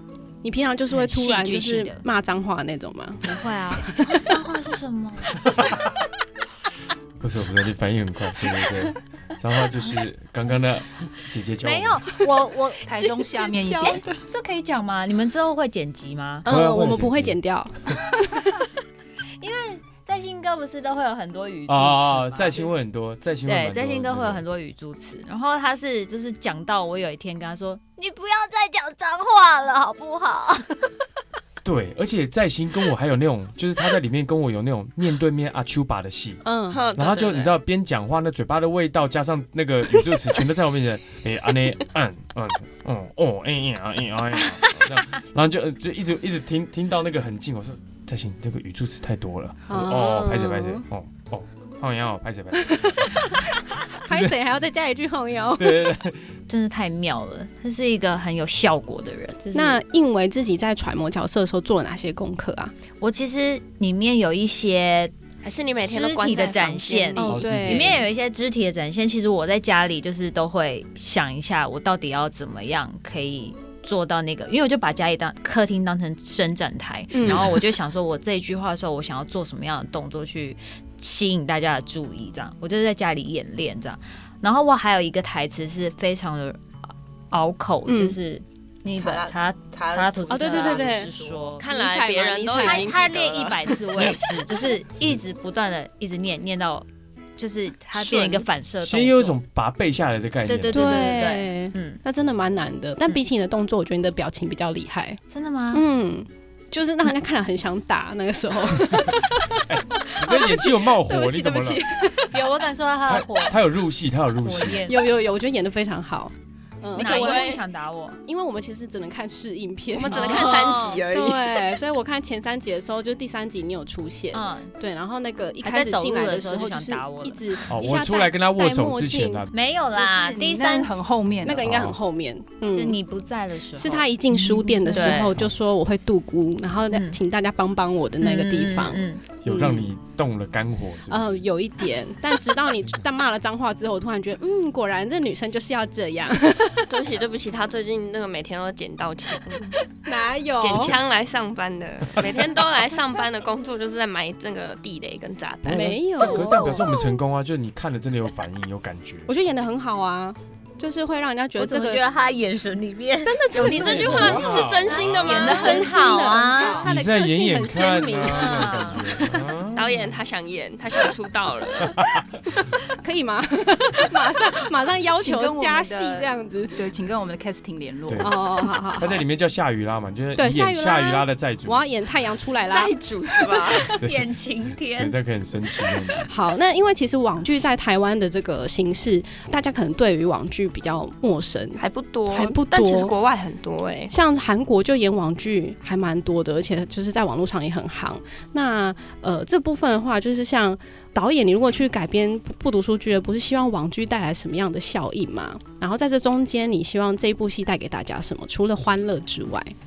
你平常就是会突然很戏就剧性是的骂脏话那种吗？不会 啊，脏话是什么？不是不是，你反应很快，对对对。脏话就是刚刚的姐姐教我们没有，我 我台中下面一哎点，这可以讲吗？你们之后会剪辑吗？不会啊呃，不会我们不会剪剪掉，在新歌不是都会有很多语助词啊啊，啊吗？在新会很多，在新会对，蛮多在新歌会有很多语助词，然后他是就是讲到我有一天跟他说，你不要再讲脏话了，好不好？ 对，而且在新跟我还有那种，就是他在里面跟我有那种面对面阿丘巴的戏，嗯， 哼 然后就对对对你知道边讲话那嘴巴的味道，加上那个语助词，全都在我面前。哎，安内，嗯嗯嗯哦，哎呀哎呀哎呀，这样然后就就一直一直听听到那个很近，我说在行，这个语助词太多了。我说哦，拍谁拍谁，哦哦，放羊哦，拍谁拍谁。拍谁还要再加一句后摇？对对对，真的太妙了，他是一个很有效果的人。就是、 那应为自己在揣摩角色的时候做了哪些功课啊？我其实里面有一些，还是你每天都关在肢体的展现房间里哦对里面有一些肢体的展现。其实我在家里就是都会想一下，我到底要怎么样可以。做到那个，因为我就把家里当客厅当成伸展台，嗯然后我就想说，我这一句话的时候，我想要做什么样的动作去吸引大家的注意，这样，我就是在家里演练这样。然后我还有一个台词是非常的拗口，嗯就是那本查查拉图斯啊哦对对对对是说看来别人都已尼采嘛他尼经他记得练一了百次我也 是，就是一直不断的一直念念到，就是他顺变一个反射动作，先有一种把它背下来的概念。对对对对嗯，那真的蛮难的。但比起你的动作，我觉得你的表情比较厉害。真的吗？嗯，就是让人家看了很想打。那个时 候，你的眼睛有冒对火，不哦你起，对怎不么了起？， 有，我感受到他他的火他有入戏，他有入火戏。焰。有有有，我觉得演的非常好。嗯，而哪且一我位会，想打我？因为我们其实只能看试映片，哦我们只能看三集而已。哎对，所以我看前三集的时候，就第三集你有出现，嗯，对，然后那个一还开在始走进路来的的时时候候就就想是打我一直哦，一我下出来戴跟他握手之前戴呢，没有啦，就是你啊第那三集很后面那的个应该很后面，嗯，就你不在的时候，是他一进书店的时候对就说我会度孤，然后嗯请大家帮帮我的那个地方。嗯，嗯嗯有让你动了肝火是不呃，是？有一点，但直到你 但骂了脏话之后，我突然觉得，嗯，果然这女生就是要这样， 对不起，对不起，他最近那个每天都捡到钱，哪有？捡枪来上班的，每天都来上班的工作就是在埋那个地雷跟炸弹。没有这可是这样表示我们成功啊！就是你看了真的有反应，有感觉。我觉得演的很好啊，就是会让人家觉我得怎这么个觉得他眼神里 面真的真的你真这的句话是真心的吗？演得是很真心的好啊 他你的在个演性演很看鲜明，啊，那种感觉啊导演他想演，他想出道了，可以吗？ 马上马上要请跟我求们加的戏这样子。对，请跟我们的 casting 联络对。哦，好好好 他，在里面叫夏雨拉嘛，就是对演夏夏雨拉雨拉的债主我，要演太阳出来啦债。主是吧？演晴对，天，这可以很生气。好，那因为其实网剧在台湾的这个形式，大家可能对于网剧比较陌生。还不多，还不多但其实国外很多哎、像韩国就演网剧还蛮多的，而且就是在网络上也很夯。那呃这部分的话，就是像导演，你如果去改编不不读书俱乐部，是希望网剧带来什么样的效应吗？然后在这中间，你希望这部戏带给大家什么？除了欢乐之外，